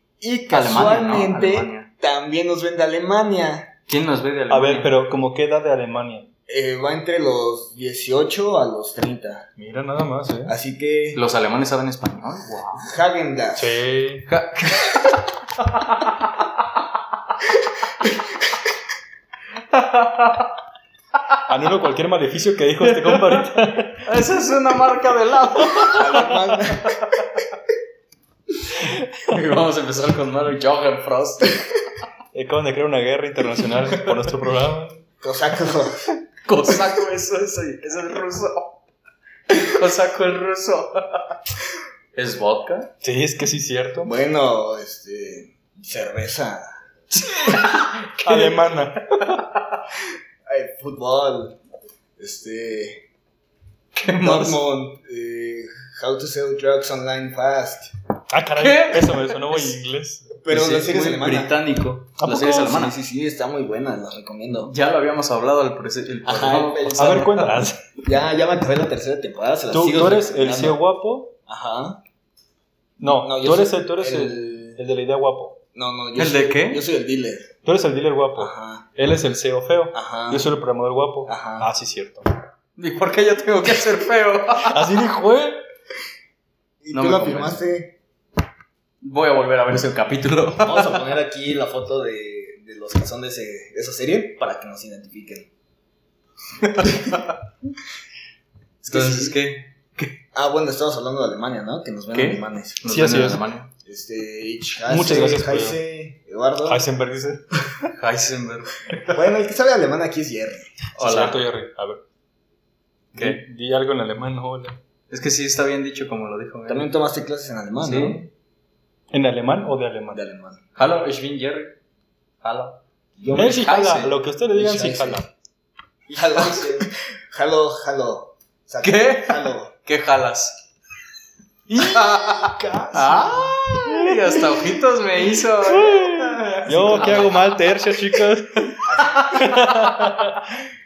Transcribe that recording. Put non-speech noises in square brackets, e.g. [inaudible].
y Alemania, ¿no? casualmente Alemania. también nos ven de Alemania. ¿Quién nos ve de A Alemania? ver, pero como queda de Alemania. Eh, va entre los 18 a los 30. Mira nada más, eh. Así que, ¿Los alemanes saben español? Wow. Hagen Sí. Anulo cualquier maleficio que dijo este compa ahorita. Esa es una marca de helado. [laughs] Vamos a empezar con Mario Johan Frost. Acaban de crear una guerra internacional por nuestro programa. cosacos. [laughs] Cosaco, eso, eso, eso es ruso. Cosaco es ruso. ¿Es vodka? Sí, es que sí es cierto. [laughs] Bueno, este. Cerveza. Alemana. ay, eh, fútbol. Este. ¿Qué Dortmund. eh, how to sell drugs online fast. Ah, caray. ¿Qué? Eso me sonó muy inglés. Pero Pues Sí, la es serie es muy alemana. británico. ¿A La poco? serie es alemana. Sí, sí, sí, está muy buena, la recomiendo. Ya lo habíamos hablado el, prece- el Ajá, programa el- A pasado. ver, cuéntanos. Ya, ya me acabé la tercera temporada, se la ¿Tú, sigo tú eres el CEO recomendando. guapo? Ajá. No, No, yo tú eres, soy el, tú eres el, el- el de la idea guapo. No, no, yo ¿El soy- de qué? Yo soy el dealer. Tú eres el dealer guapo. Ajá. Él es el CEO feo. Ajá. Yo soy el programador guapo. Ajá. Ah, sí, cierto. ¿Y por qué yo tengo que ser feo? Así dijo él. Y No tú me la convence. firmaste. Voy a volver a ver ese capítulo. [laughs] Vamos a poner aquí la foto de, de los que son de, ese, de esa serie para que nos [laughs] identifiquen. que Entonces, sí. ¿qué? Ah, bueno, estabas hablando de Alemania, ¿no? Que nos ven ¿Qué? alemanes. Nos Sí, ven así en es. Alemania. Este, Ich Muchas gracias, Pedro. Heise, Eduardo. Heisenberg dice. Heisenberg. Bueno, el que sabe alemán aquí es Jerry. Hola. Hola. Jerry. A ver. ¿Qué? Di, di algo en alemán, hola. Es que sí está bien dicho como lo dijo. ¿eh? él. También tomaste clases en alemán, Sí. ¿En alemán o de ¿no? alemán? De alemán. Hallo, ich bin Jerry. Hallo. Yo Él sí jala, Heisen. lo que ustedes digan sí Heisen. jala. Jalo, jalo, jalo. Saca- ¿Qué? Jalo. ¿Qué jalas? Y- ¿Ah? ¡Ay! [laughs] Hasta ojitos me hizo. Yo, ¿qué hago mal, tercio, chicos? Es